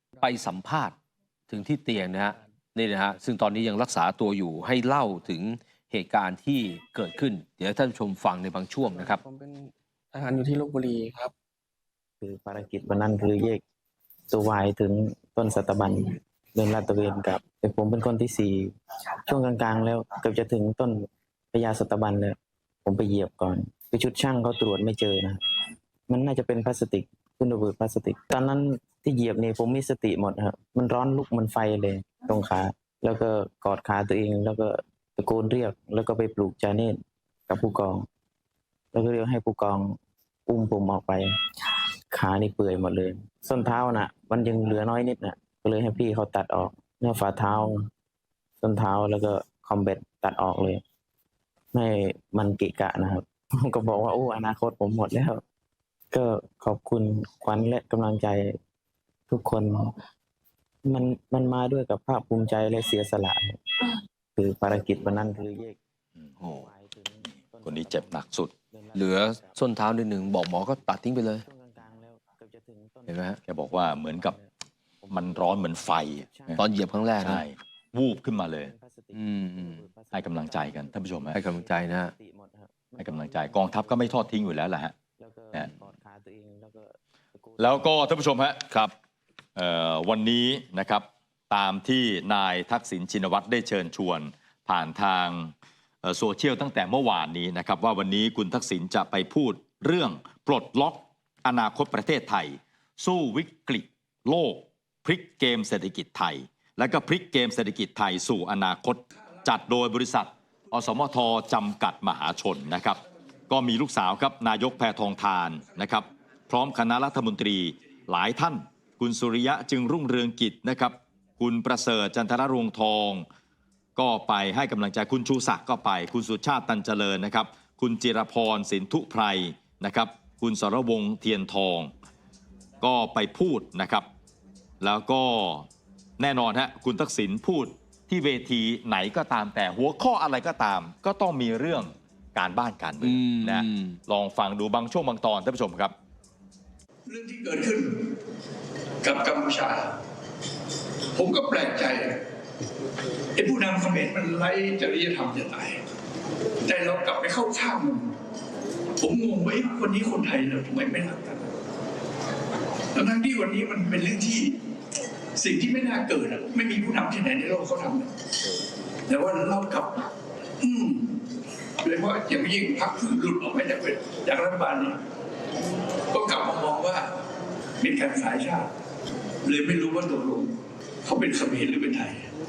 ไปสัมภาษณ์ถึงที่เตียงนะฮะนี่นะฮะซึ่งตอนนี้ยังรักษาตัวอยู่ให้เล่าถึง เหตุการณ์ที่เกิดขึ้น เดี๋ยวท่านผู้ชมฟังในบางช่วงนะครับ ผมเป็นทหารอยู่ที่ลบบุรีครับ คือภารกิจวันนั้นคือแยกตัววายถึงต้นสัตบันเดินลาดตระเวนกับ แต่ผมเป็นคนที่สี่ช่วงกลางๆ แล้วเกือบจะถึงต้นพญาสัตบันเลยผมไปเหยียบก่อนคือชุดช่างเขาตรวจไม่เจอนะมันน่าจะเป็นพลาสติกคุณระเบิดพลาสติก ตอนนั้นที่เหยียบนี่ผมมีสติหมดครับมันร้อนลุกมันไฟเลยตรงขาแล้วก็กอดขาตัวเองแล้วก็ ตะโกนเรียกแล้วก็ไปปลูกจาเนตกับผู้กอง แล้วก็เรียกให้ผู้กองอุ้มผมออกไป ขานี่เปื่อยหมดเลย ส้นเท้าน่ะ มันยังเหลือน้อยนิดน่ะ ก็เลยให้พี่เขาตัดออกเนื้อฝ่าเท้า ส้นเท้าแล้วก็คอมเบตตัดออกเลยไม่มันเกะกะนะครับก็บอกว่าโอ้อนาคตผมหมดแล้ว ก็ขอบคุณขวัญและกำลังใจทุกคน มันมันมาด้วยกับภาคภูมิใจและเสียสละ ครับคือภารกิจวันนั้นคือแยกโอ้คนนี้เจ็บหนักสุด เหลือส้นเท้านิดหนึ่งบอกหมอก็ตัดทิ้งไปเลยช่วงกลางๆแล้วเกือบจะถึงต้นเห็นไหมฮะแกบอกว่าเหมือนกับมันร้อนเหมือนไฟ ตอนเหยียบครั้งแรกนะใช่วูบขึ้นมาเลยอืมอืมให้กำลังใจกันท่านผู้ชมฮะให้กำลังใจนะฮะให้กำลังใจกองทัพก็ไม่ทอดทิ้งอยู่แล้วแหละฮะแล้วก็เนี่ยกอดขาตัวเองแล้วก็ตะโกนแล้วก็ท่านผู้ชมฮะครับเอ่อวันนี้นะครับ ตามที่นายทักษิณชินวัตรได้เชิญชวน ผ่านทางโซเชียลตั้งแต่เมื่อวานนี้นะครับ ว่าวันนี้คุณทักษิณจะไปพูดเรื่องปลดล็อกอนาคตประเทศไทย สู้วิกฤตโลก พลิกเกมเศรษฐกิจไทย และก็พลิกเกมเศรษฐกิจไทยสู่อนาคต จัดโดยบริษัท อสมทจำกัดมหาชนนะครับ ก็มีลูกสาวครับนายกแพทองทานนะครับ พร้อมคณะรัฐมนตรีหลายท่าน คุณสุริยะจึงรุ่งเรืองกิจนะครับ คุณประเสริฐจันทรรวงศ์ทอง ก็ไปให้กำลังใจคุณชูศักดิ์ก็ไป คุณสุชาติตันเจริญนะครับ คุณจิรพรสินทุไพรนะครับ คุณสรวงศ์เทียนทอง ก็ไปพูดนะครับ แล้วก็แน่นอนฮะคุณทักษิณพูดที่เวทีไหนก็ตามแต่หัวข้ออะไรก็ตาม ก็ต้องมีเรื่องการบ้านการเมืองอืมนะลองฟังดูบางช่วงบางตอนท่านผู้ชมครับ เรื่องที่เกิดขึ้นกับกัมพูชา ผมก็แปลกใจไอ้ผู้นำเขมรมันไร้จริยธรรมจะตายแต่เรากลับไปเข้าข้างมันผมงงว่าไอ้วันนี้คนไทยเราทำไมไม่รักกันทั้งที่วันนี้มันเป็นเรื่องที่สิ่งที่ไม่น่าเกิดอะไม่มีผู้นำที่ไหนในโลกเขาทำแต่ว่าเรากลับ อืมโดยเฉพาะอย่างยิ่งพรรคหลุดออกไปจากจากรัฐบาลเนี่ยก็กลับมามองว่าเป็นการขายชาติ เลยไม่รู้ว่าตกลง เขาเป็นเขมรหรือเป็นไทย